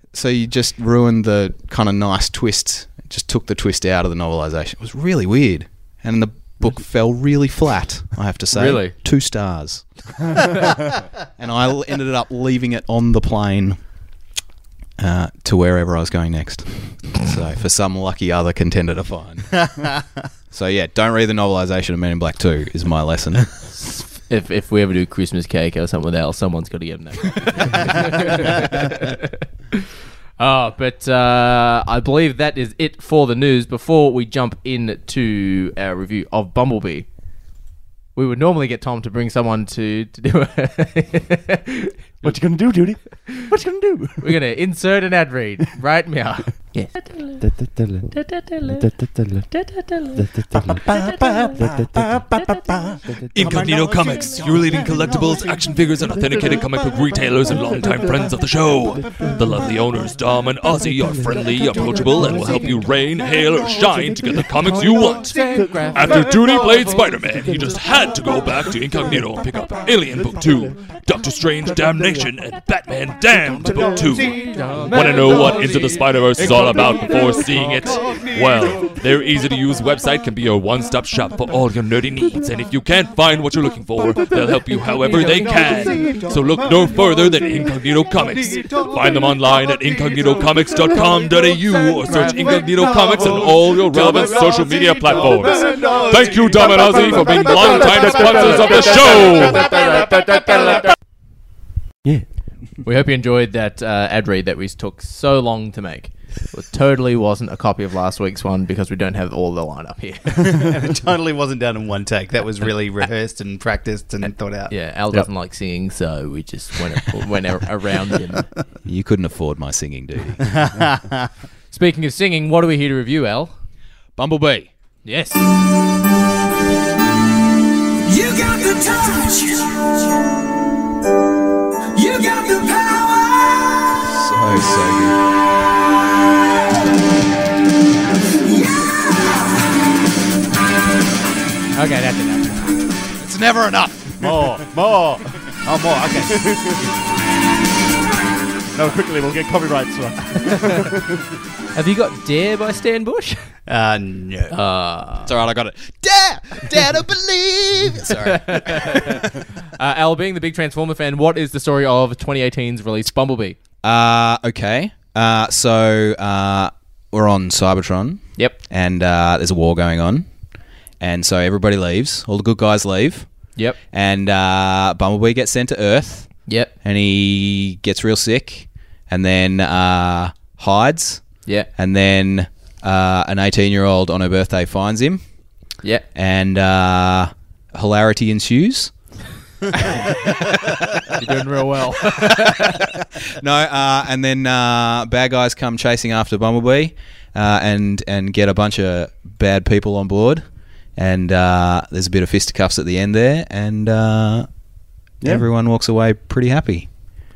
so you just ruined the kind of nice twist just took the twist out of the novelization. It was really weird, and the book fell really flat. I have to say, Really? two stars, and I l- ended up leaving it on the plane. Uh, to wherever I was going next. So, for some lucky other contender to find. so, yeah, don't read the novelization of Men in Black 2 is my lesson. If, if we ever do Christmas cake or something else, someone's got to get that. oh, but uh, I believe that is it for the news. Before we jump into our review of Bumblebee, we would normally get Tom to bring someone to, to do it. What you gonna do, Judy? What you gonna do? We're going to insert an ad read right now. Yeah. Incognito Comics, your leading collectibles, action figures, and authenticated comic book retailers and longtime friends of the show. The lovely owners Dom and Ozzy are friendly, approachable, and will help you rain, hail, or shine to get the comics you want. After Judy played Spider Man, he just had to go back to Incognito and pick up Alien Book 2, Doctor Strange Damnation, and Batman Damned Book 2. Want to know what Into the Spider Verse is all about before seeing it? Well, their easy to use website can be your one stop shop for all your nerdy needs, and if you can't find what you're looking for, they'll help you however they can. So look no further than Incognito Comics. Find them online at incognitocomics.com.au or search Incognito Comics on all your relevant social media platforms. Thank you, Dom and Ozzy, for being longtime sponsors of the show. Yeah. We hope you enjoyed that uh, ad read that we took so long to make. It totally wasn't a copy of last week's one because we don't have all the lineup here. it totally wasn't done in one take. That was really rehearsed and practiced and thought out. Yeah, Al doesn't like singing, so we just went went ar- around him. You couldn't afford my singing, do you? Speaking of singing, what are we here to review, Al? Bumblebee. Yes. You got the touch. You got the power. So, so good. Okay, that's enough. It's never enough. More, more. Oh, more. Okay. No, quickly, we'll get copyrights. Right. Have you got Dare by Stan Bush? Uh, no. It's all right, I got it. Dare! Dare to believe! Sorry. Uh, Al, being the big Transformer fan, what is the story of 2018's release Bumblebee? Uh, okay. Uh, so uh, we're on Cybertron. Yep. And uh, there's a war going on. And so everybody leaves. All the good guys leave. Yep. And uh, Bumblebee gets sent to Earth. Yep. And he gets real sick and then uh, hides. Yeah. And then uh, an 18 year old on her birthday finds him. Yeah. And uh, hilarity ensues. You're doing real well. No, uh, and then uh, bad guys come chasing after Bumblebee, uh, and and get a bunch of bad people on board, and uh, there's a bit of fisticuffs at the end there, and uh, everyone walks away pretty happy.